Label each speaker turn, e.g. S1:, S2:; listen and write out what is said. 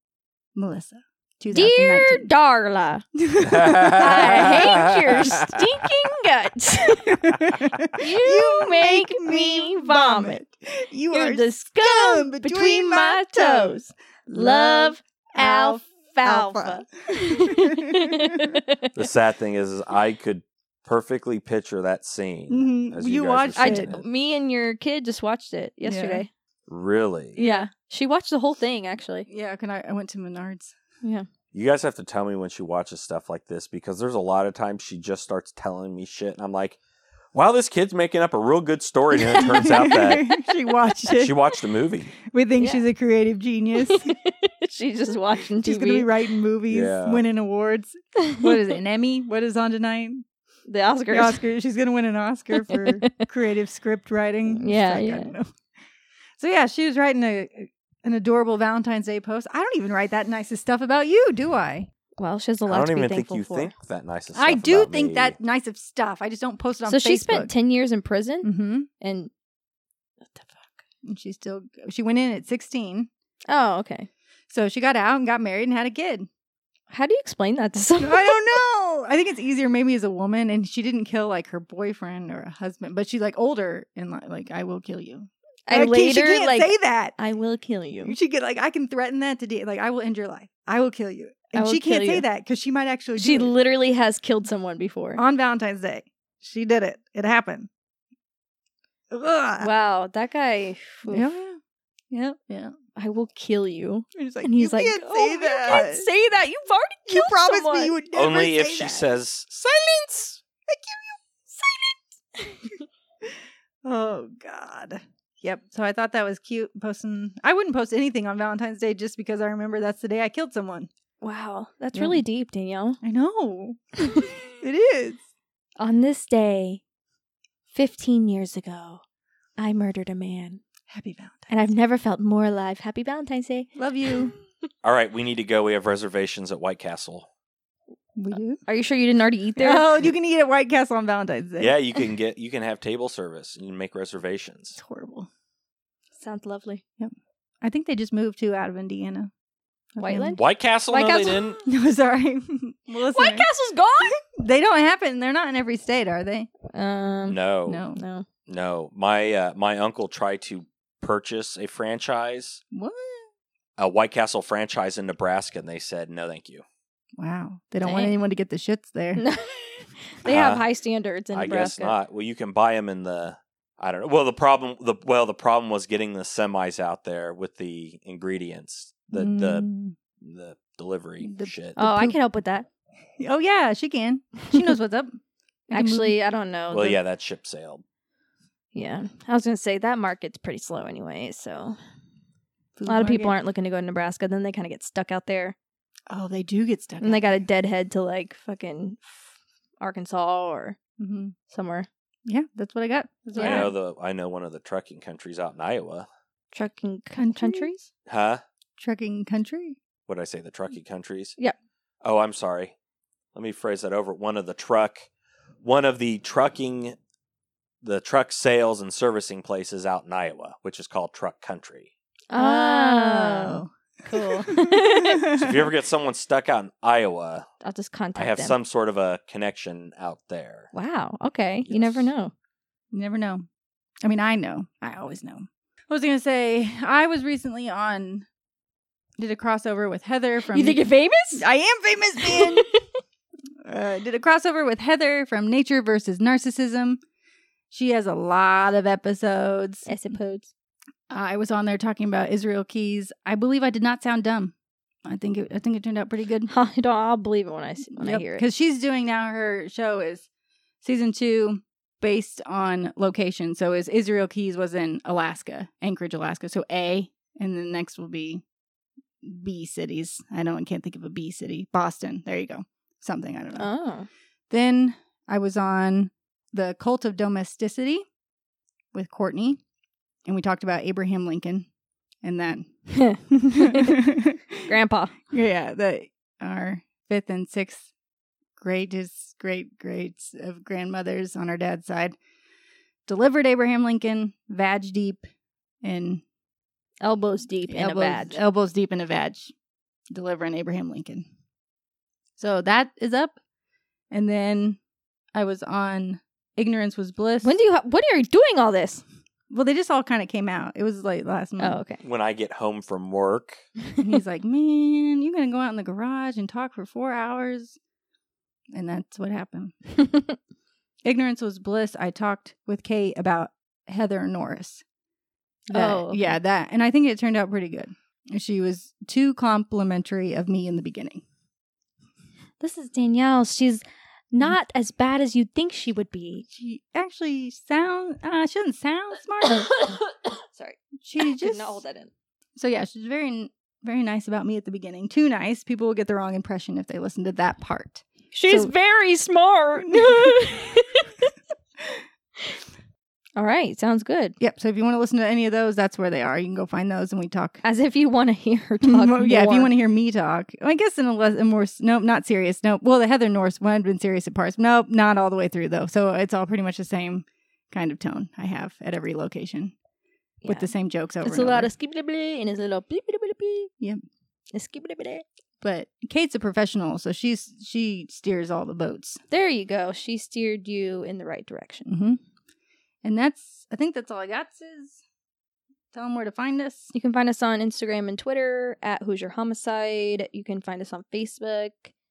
S1: Melissa.
S2: Dear
S1: 2019.
S2: Darla, I hate your stinking guts. you, make me vomit.
S1: You
S2: You're
S1: are
S2: the scum between my toes. Love alfalfa.
S3: The sad thing is, is I could perfectly picture that scene.
S1: Mhm.
S3: as
S1: You
S3: guys were
S1: watched
S2: I,
S3: saying
S2: d- me and your kid just watched it yesterday.
S3: Really?
S2: Yeah. She watched the whole thing, actually.
S1: Yeah, can I? I went to Menards.
S2: Yeah.
S3: You guys have to tell me when she watches stuff like this because there's a lot of times she just starts telling me shit, and I'm like, "Wow, this kid's making up a real good story." And then it turns out that
S1: she watched it.
S3: she watched the movie.
S1: we think
S2: Yeah.
S1: she's a creative genius.
S2: She's just watching TV.
S1: She's going to be writing movies,
S3: Yeah.
S1: winning awards. What is it? An Emmy? What is on tonight?
S2: The
S1: The
S2: Oscars.
S1: Oscar. She's going to win an Oscar for creative script writing.
S2: Yeah,
S1: Fuck, I
S2: yeah.
S1: don't know. So yeah, she was writing a an adorable Valentine's Day post. I don't even write that nicest stuff about you, do I?
S2: Well, she has a lot
S3: I don't
S2: to be
S3: even think
S2: thankful
S3: you
S2: for.
S3: think that nice. Of stuff
S1: I do
S3: about
S1: think
S3: me.
S1: that nice of stuff. I just don't post it on
S2: so
S1: Facebook.
S2: she spent 10 years in prison
S1: hmm
S2: and
S1: and she still she went in at 16
S2: oh okay
S1: so she got out and got married and had a kid
S2: how do you explain that to
S1: i don't
S2: someone
S1: know i think it's easier maybe as a woman and she didn't kill like her boyfriend or a husband but she's like older and like, like i will kill you
S2: I
S1: Like, she
S2: later
S1: can't
S2: like
S1: say that
S2: I will kill you.
S1: she could like i can threaten that to de- like i will end your life i will kill you
S2: I
S1: and
S2: will
S1: she can't
S2: kill
S1: say
S2: you.
S1: that because she might actually do
S2: She
S1: it.
S2: literally has killed someone before.
S1: on valentine's day she did it it happened Ugh.
S2: Wow, that guy.
S1: Yeah, yeah,
S2: yeah. I will kill you.
S1: And he's like,
S2: and he's
S1: "You
S2: like,
S1: can't
S2: "Oh,
S1: say
S2: you
S1: that."
S2: can't say that. You've already
S1: you
S2: killed
S1: promised
S2: someone."
S1: me you would never
S3: Only if
S1: say
S3: she
S1: that.
S3: says
S1: silence i give you silence oh god yep so i thought that was cute posting i wouldn't post anything on valentine's day just because i remember that's the day i killed someone
S2: Wow, that's
S1: Yeah.
S2: really deep, Danielle.
S1: I know. it is.
S2: On this day, 15 years ago, I murdered a man.
S1: Happy Valentine's
S2: And I've never felt more alive. Happy Valentine's Day.
S1: Love you.
S3: All right, we need to go. We have reservations at White Castle.
S1: we do
S2: Are you sure you didn't already eat there?
S1: oh you can eat at white castle on valentine's day
S3: Yeah, you can get you can have table service and you can make reservations.
S1: it's horrible
S2: Sounds lovely.
S1: Yep. I think they just moved too out of Indiana.
S2: Whiteland?
S3: White Castle?
S1: White
S3: no, they
S1: Castle-
S3: didn't.
S1: No, sorry. Melissa,
S2: White Castle's gone?
S1: they don't happen. They're not in every state, are they?
S2: Um,
S3: No,
S1: No.
S2: no.
S3: no. My uh, my uncle tried to purchase a franchise,
S1: What?
S3: a White Castle franchise in Nebraska, and they said no, thank you.
S1: Wow. They don't want
S2: Dang.
S1: anyone to get the shits there.
S2: No. they have
S3: Uh,
S2: high standards in
S3: I guess
S2: Nebraska.
S3: not. Well, you can buy them in the. I don't know. Well, the problem the well the problem was getting the semis out there with the ingredients, the
S1: Mm.
S3: the the delivery
S1: The-
S3: shit.
S2: Oh, I
S1: poop-
S2: can help with that.
S1: Oh yeah, she can. She knows what's up. I can move-
S2: Actually, I don't know.
S3: well,
S2: Oh, The-
S3: yeah, that ship sailed.
S2: Yeah. I was going to say that market's pretty slow anyway, so
S1: food
S2: a lot of people
S1: market.
S2: aren't looking to go to Nebraska, then they kind of get stuck out there.
S1: Oh, they do get stuck.
S2: And they got a deadhead to like fucking Arkansas or
S1: hmm
S2: somewhere.
S1: Yeah, that's what I got. That's what
S3: I
S1: I
S3: know
S1: got.
S3: the I know one of the trucking countries out in Iowa.
S2: Trucking c-
S1: Country?
S2: countries?
S3: Huh?
S1: Trucking country.
S3: What did I say? The trucking countries?
S2: Mm. Yeah.
S3: Oh, I'm sorry. Let me phrase that over. One of the truck one of the trucking the truck sales and servicing places out in Iowa, which is called truck country.
S2: Oh, cool.
S3: So if you ever get someone stuck out in Iowa,
S2: I'll just contact
S3: I have
S2: them.
S3: some sort of a connection out there.
S2: Wow. Okay. You never
S3: Yes.
S2: know.
S1: You never know. I mean, I know. I always know. I was gonna say I was recently on did a crossover with Heather from
S2: you think you're famous?
S1: I am famous man. uh, did a crossover with Heather from Nature versus Narcissism. She has a lot of episodes.
S2: I suppose.
S1: I was on there talking about Israel Keys. I believe I did not sound dumb. I think it, I think it turned out pretty good.
S2: I don't, I'll believe it when I s- when I hear it.
S1: Because she's doing now her show is season two based on location. So is Israel Keys was in Alaska, Anchorage, Alaska. So A, and then next will be B cities. I don't I can't think of a B city. Boston. There you go. Something I don't know.
S2: Oh.
S1: Then I was on the Cult of Domesticity with Courtney, and we talked about Abraham Lincoln and that
S2: Grandpa.
S1: yeah, that our fifth and sixth greatest great greats of grandmothers on our dad's side delivered Abraham Lincoln, vag deep and
S2: Elbows deep in
S1: elbows,
S2: a badge.
S1: elbows deep in a vag, delivering Abraham Lincoln. So that is up. And then I was on Ignorance Was Bliss.
S2: when do you ha- what are you doing all this?
S1: well, they just all kind of came out. It was like last month.
S2: Oh, okay.
S3: When I get home from work,
S1: And he's like, "Man, you're gonna go out in the garage and talk for four hours," and that's what happened. Ignorance was bliss. I talked with Kate about Heather Norris. That-
S2: Oh, okay.
S1: yeah, that, and I think it turned out pretty good. She was too complimentary of me in the beginning.
S2: this
S1: Mm-hmm.
S2: is Danielle. She's not as bad as you'd think she would be.
S1: She actually sound. Uh, she doesn't sound smart.
S2: Sorry.
S1: She
S2: Did
S1: just.
S2: not hold that in.
S1: So yeah, she's very, very nice about me at the beginning. Too nice. People will get the wrong impression if they listen to that part.
S2: She's
S1: So-
S2: very smart. All right, sounds good.
S1: Yep. So if you want to listen to any of those, that's where they are. You can go find those and we talk.
S2: As if you want to hear her talk.
S1: Well, yeah, if you
S2: more.
S1: want to hear me talk, I guess in a, less, a more s- nope, not serious. Nope. Well, the Heather Norse one had been serious at parts. Nope, not all the way through though. So it's all pretty much the same kind of tone I have at every location. with the same jokes over
S2: It's a
S1: and
S2: lot
S1: over.
S2: of skibidi and it's a little bleep bleep bleep bleep.
S1: Yep.
S2: Skibidi
S1: but Kate's a professional, so she's she steers all the boats.
S2: There you go. She steered you in the right direction.
S1: hmm And that's I think that's all I got. Is tell them where to find us.
S2: You can find us on Instagram and Twitter at Hoosier Homicide. You can find us on Facebook.